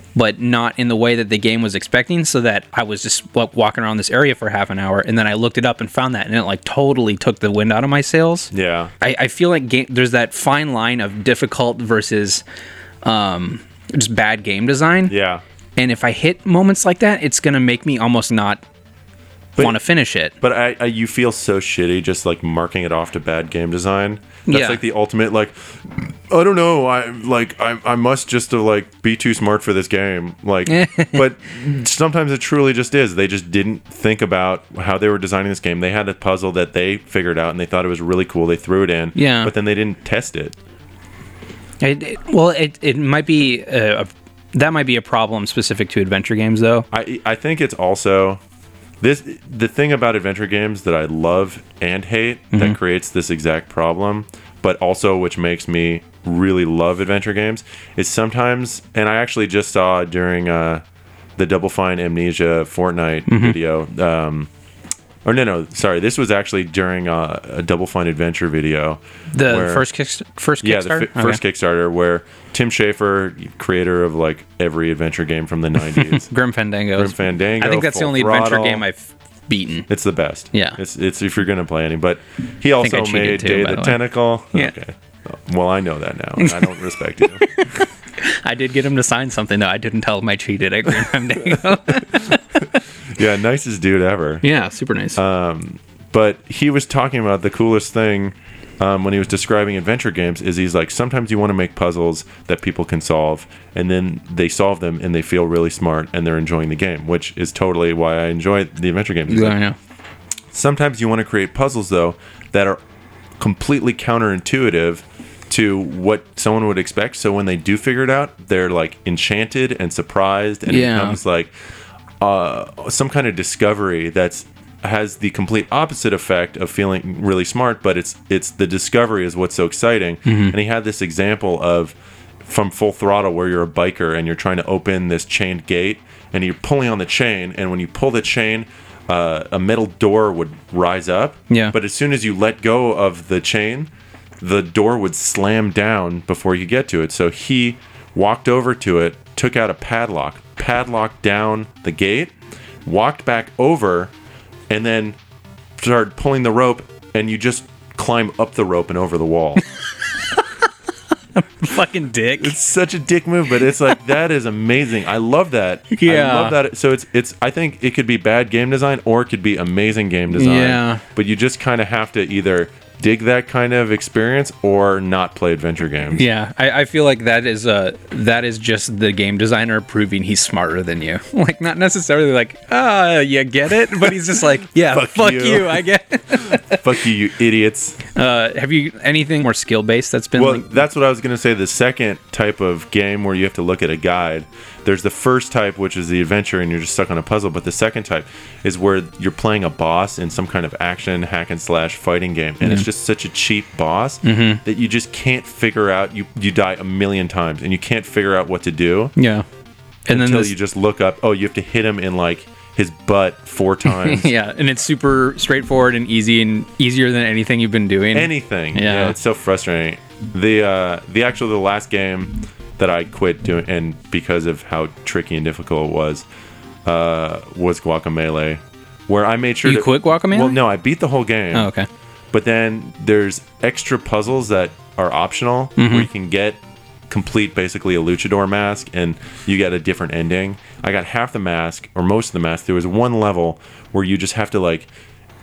but not in the way that the game was expecting. So that I was just wa- walking around this area for half an hour, and then I looked it up and found that, and it like totally took the wind out of my sails. Yeah. I, I feel like game, there's that fine line of difficult versus um, just bad game design. Yeah. And if I hit moments like that, it's gonna make me almost not But- want to finish it. But I, I, you feel so shitty just like marking it off to bad game design. That's Yeah. like the ultimate. Like, I don't know. I like I, I must just uh, like be too smart for this game. Like, but sometimes it truly just is. They just didn't think about how they were designing this game. They had a puzzle that they figured out and they thought it was really cool. They threw it in. Yeah. But then they didn't test it. It, it- well, it it might be uh, a, that might be a problem specific to adventure games though. I I think it's also this the thing about adventure games that I love and hate that creates this exact problem, but also which makes me really love adventure games is sometimes and I actually just saw during uh the Double Fine Amnesia Fortnite video um or no no sorry this was actually during uh, a Double Fine Adventure video The where- first kick, first yeah, Kickstarter. the fi- first Kickstarter where Tim Schafer, creator of like every adventure game from the 90s, Grim Fandango. Grim Fandango, I think that's the Full only adventure Throttle. game I've beaten. It's the best. Yeah. It's it's if you're gonna play any, but he think I also cheated made too, Day of by the, the way. Tentacle. Yeah. Okay. Oh, Well, I know that now. and I don't respect you. I did get him to sign something though. I didn't tell him I cheated at Grim Fandango. Yeah, nicest dude ever. yeah, super nice. But he was talking about the coolest thing um, when he was describing adventure games is he's like sometimes you want to make puzzles that people can solve and then they solve them and they feel really smart and they're enjoying the game, which is totally why I enjoy the adventure games. He's Yeah, like, I know. Sometimes you want to create puzzles though that are completely counterintuitive to what someone would expect. So when they do figure it out, they're like enchanted and surprised, and Yeah. it becomes like uh, some kind of discovery that's has the complete opposite effect of feeling really smart. But it's it's the discovery is what's so exciting. And he had this example of from full throttle where you're a biker and you're trying to open this chained gate and you're pulling on the chain and when you pull the chain uh, a metal door would rise up Yeah. but as soon as you let go of the chain, the door would slam down before you get to it. So he walked over to it, took out a padlock, padlocked down the gate, walked back over, and then started pulling the rope, and you just climb up the rope and over the wall. Fucking dick. it's such a dick move, but it's like that is amazing. I love that. Yeah. I love that. So it's it's I think it could be bad game design or it could be amazing game design. Yeah. But you just kind of have to either dig that kind of experience or not play adventure games. Yeah, I, I feel like that is uh that is just the game designer proving he's smarter than you. Like not necessarily like ah you get it, but he's just like yeah fuck, Fuck you. you. I get. It. Fuck you, you idiots. Uh, have you anything more skill based that's been Well, like, that's what I was going to say. The second type of game where you have to look at a guide, there's the first type, which is the adventure, and you're just stuck on a puzzle. But the second type is where you're playing a boss in some kind of action, hack and slash fighting game. And it's just such a cheap boss Mm-hmm. that you just can't figure out. You, you die a million times and you can't figure out what to do yeah, and then until this, you just look up. Oh, you have to hit him in like his butt four times. yeah, and it's super straightforward and easy and easier than anything you've been doing. anything. Yeah. Yeah. it's so frustrating. The uh, the actual the last game that I quit doing, and because of how tricky and difficult it was, uh, was Guacamelee, where I made sure You to, quit Guacamelee? Well, no, I beat the whole game. oh, okay. But then there's extra puzzles that are optional where you can get complete basically a luchador mask and you get a different ending. I got half the mask or most of the mask. There was one level where you just have to like